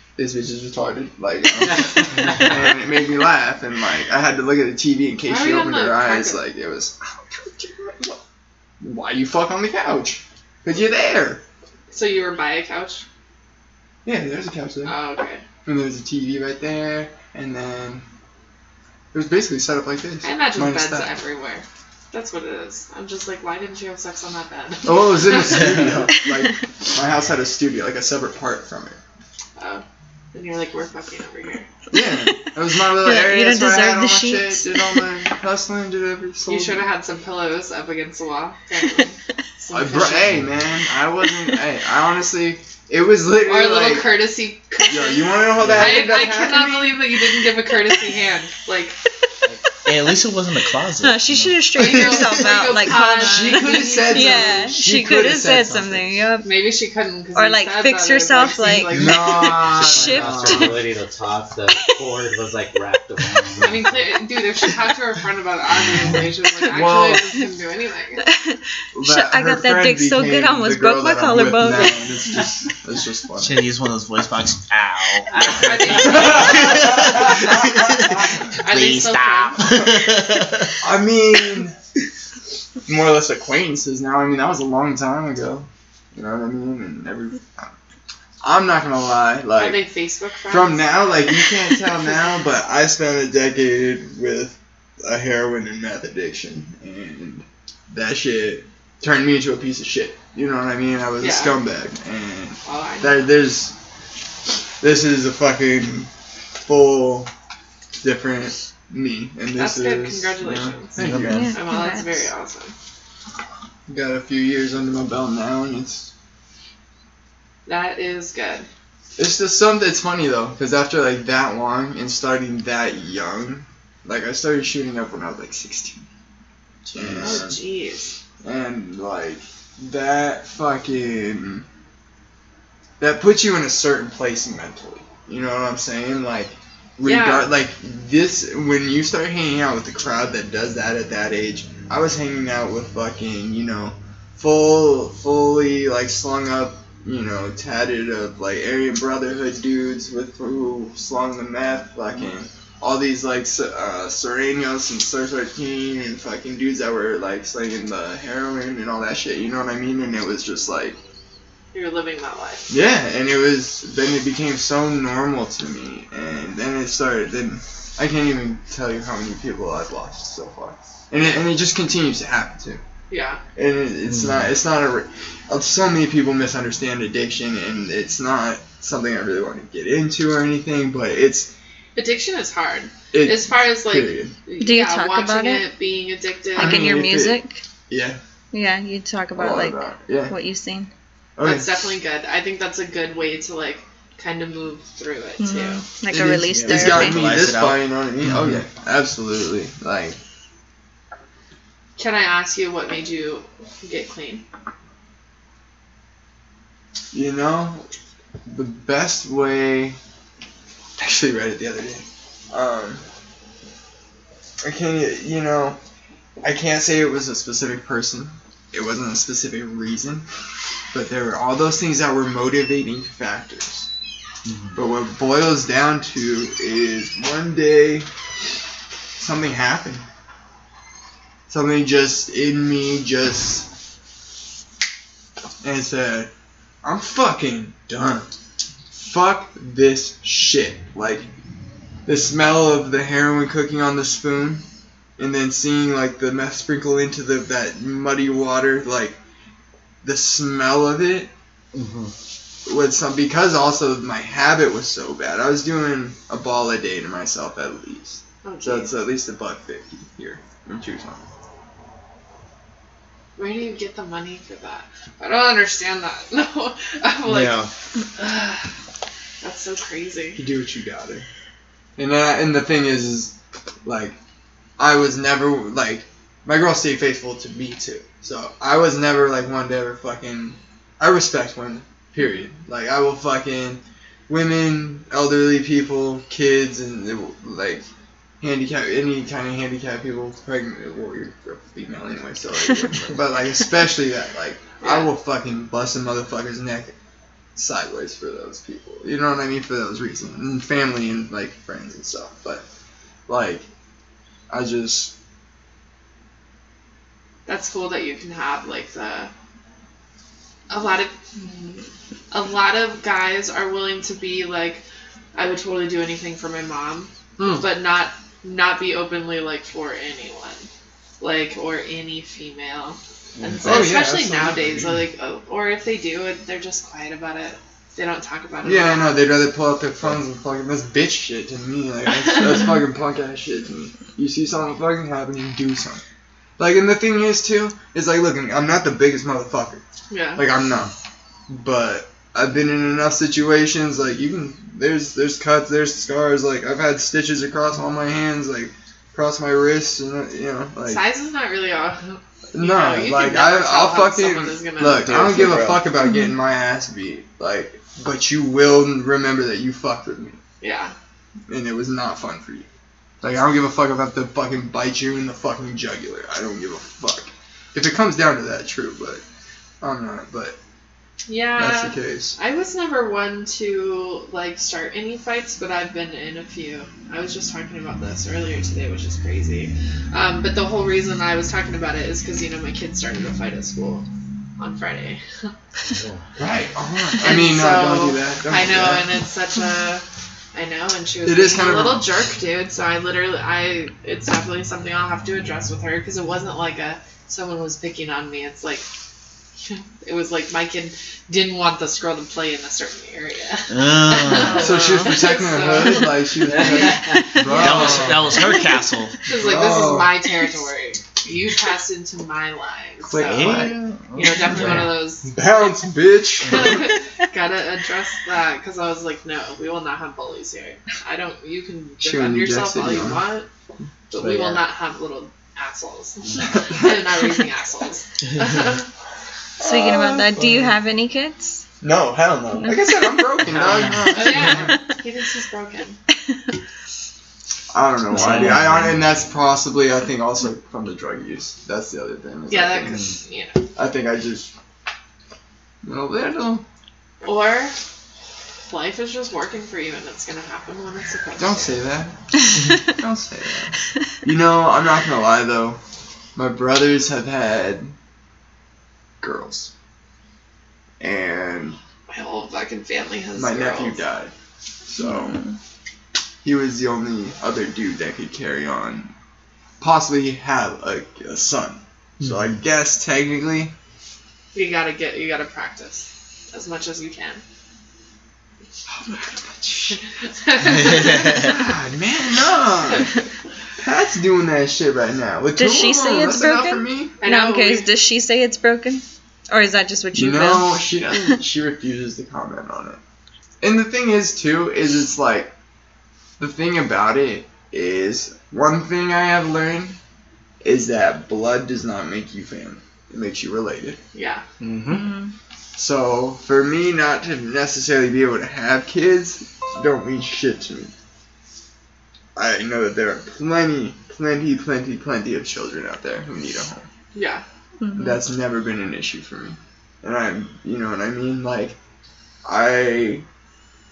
this bitch is retarded. Like, um, and it made me laugh, and like I had to look at the TV in case Why she opened her eyes. Like it was, why you fuck on the couch? Cause you're there. So you were by a couch? Yeah, there's a couch there, Oh, okay. and there's a TV right there, and then it was basically set up like this. I imagine beds that. everywhere. That's what it is. I'm just like, why didn't you have sex on that bed? Oh, it was in the studio. Like my house had a studio, like a separate part from it. Oh. And you're like, we're fucking over here. Yeah, it was my little You don't- area. you don't That's where I deserve had all the my sheets. shit, did all my hustling, did every. You should have had some pillows up against the wall. Some I bro- hey man, I wasn't. hey, I honestly, it was literally our little like, courtesy yo, you want to know how that I, I cannot believe that you didn't give a courtesy hand. Like, Hey, at least it wasn't a closet. Huh, she you should have straightened herself out. Like, pod. on. She could have said something. Yeah, she, could have said something. Yep. maybe she couldn't. 'cause Or, like, fix that it, herself, seemed like- Nah, Shift. nah. Lost her ability to talk. The cord was like wrapped around. I mean, dude, if she talked to her friend about augmentation, like, actually, Well- I just couldn't do anything. That- I got that dick so good, I almost broke my that I'm with collarbone. now, It's just, it's just funny. Should have used one of those voice boxes. Ow. I think- Are they Please stop. I mean, more or less acquaintances now. I mean, that was a long time ago. You know what I mean? And every, I'm not gonna lie, Are like they Facebook friends? from now, like you can't tell now, but I spent a decade with a heroin and meth addiction, and that shit turned me into a piece of shit. You know what I mean? I was Yeah. a scumbag, and Oh, I know. there, there's this is a fucking full different me, and this That's good. is Congratulations. thank Yeah, you. man. Yeah, Oh, well, that's very awesome. Got a few years under my belt now, and it's That is good. it's just something. It's funny though, because after like that long and starting that young, like I started shooting up when I was like 16, Oh, and, jeez. and like that fucking that puts you in a certain place mentally. You know what I'm saying? Like. Yeah. Regard, like this when you start hanging out with the crowd that does that at that age i was hanging out with fucking you know full fully like slung up you know tatted up like aryan brotherhood dudes with who slung the meth fucking all these like uh Sureños and Sur 13 and fucking dudes that were like slinging the heroin and all that shit you know what i mean and it was just like You're living that life. yeah, and it was then it became so normal to me, and then it started. Then I can't even tell you how many people I've lost so far, and it, and it just continues to happen too. Yeah. And it's not it's not a. uh, So many people misunderstand addiction, and it's not something I really want to get into or anything. But it's Addiction is hard. it. As far as like period. Do you yeah, talk watching about it, it? being addicted. Like I in your mean, if it- music? Yeah. Yeah, you talk about like about yeah. what you've seen. Okay. That's definitely good. I think that's a good way to like kind of move through it too. Mhm. Like It a is- release yeah, It's got me this it far, you know what I mean? Oh Mhm. yeah, absolutely. Like Can I ask you what made you get clean? you know, the best way. Actually, read it the other day. Um, I can't. You know, I can't say it was a specific person. It wasn't a specific reason, but there were all those things that were motivating factors. But what boils down to is one day something happened. Something just in me just and said, I'm fucking done. Fuck this shit. Like the smell of the heroin cooking on the spoon and then seeing like the meth sprinkle into the that muddy water, like the smell of it mm-hmm. was some because also my habit was so bad. I was doing a ball a day to myself at least. Oh, So it's at least a buck fifty here in Tucson. Where do you get the money for that? I don't understand that. No, I'm like, yeah. That's so crazy. You do what you gotta. And that, and the thing is, is like, I was never like, my girl stayed faithful to me too. So I was never like one to ever fucking. I respect women. Period. Like I will fucking women, elderly people, kids, and it like handicap any kind of handicapped people, pregnant or you're a female anyway. So, like, but like especially that like I will fucking bust a motherfucker's neck sideways for those people. You know what I mean? For those reasons, and family and like friends and stuff. But like, I just That's cool that you can have like the. A lot of, a lot of guys are willing to be like, I would totally do anything for my mom, Hmm. but not not be openly like for anyone, like or any female. Mm-hmm. And oh, so, Oh, yeah, especially absolutely. nowadays, like, oh, or if they do they're just quiet about it. They don't talk about it. yeah, I know they'd rather pull out their phones and fucking that's bitch shit to me. Like that's, that's fucking punk ass shit to me. You see something fucking happen, you do something. Like, and the thing is too, is like, look, I'm not the biggest motherfucker. Yeah. Like I'm not, but I've been in enough situations. Like you can, there's there's cuts, there's scars. Like I've had stitches across all my hands, like across my wrists, and you know, like Size is not really all. no, know, like I I'll how fucking someone is gonna look. I don't give a fuck about mm-hmm. getting my ass beat. Like, but you will remember that you fucked with me, Yeah. and it was not fun for you. Like I don't give a fuck if I have to fucking bite you in the fucking jugular. I don't give a fuck. If it comes down to that, true, but I'm not. But Yeah. that's the case. I was never one to like start any fights, but I've been in a few. I was just talking about this earlier today, which is crazy. Um, but the whole reason I was talking about it is because you know my kids started a fight at school on Friday. Right. I And mean, no, so, don't do that. Don't I know, that. and it's such a. I know, and she was It is kind a of little wrong. jerk, dude. So I literally, I, it's definitely something I'll have to address with her because it wasn't like a someone was picking on me. It's like, it was like my kid didn't want this girl to play in a certain area. Oh. So she was protecting her So- hood, like she was. Protecting, that was that was her castle. She was like, this is oh. my territory. You passed into my line. Quick so, fight. you know, definitely one of those. Bounce, bitch. Gotta address that because I was like, no, we will not have bullies here. I don't. You can defend yourself all you want, but But we will not have little assholes. I'm not raising assholes. Speaking about that, do you um, have any kids? no, hell no. Like I said, I'm broken, dog. oh yeah, he thinks he's broken. I don't know why. dude. I, and that's possibly, I think, also from the drug use. That's the other thing. is Yeah, I that think, could, you know. I think I just. No, I don't. Or life is just working for you, and it's gonna happen when it's supposed to. Don't to. say that. Don't say that. You know, I'm not gonna lie though. My brothers have had girls, and My whole fucking family has. my girls. nephew died. So he was the only other dude that could carry on, possibly have a, a son. So I hmm. guess technically, You gotta get. You gotta practice as much as you can. God, man, no. Pat's doing that shit right now. With Does she of say them, it's broken? For me. I no, know, I'm curious. Does she say it's broken, or is that just what you no, feel? she doesn't. She refuses to comment on it. And the thing is, too, is it's like the thing about it is one thing I have learned is that blood does not make you family. It makes you related. Yeah. Mm-hmm. Mhm. So for me not to necessarily be able to have kids don't mean shit to me. I know that there are plenty, plenty, plenty, plenty of children out there who need a home. Yeah. Mhm. That's never been an issue for me. And I'm, you know what I mean? Like, I,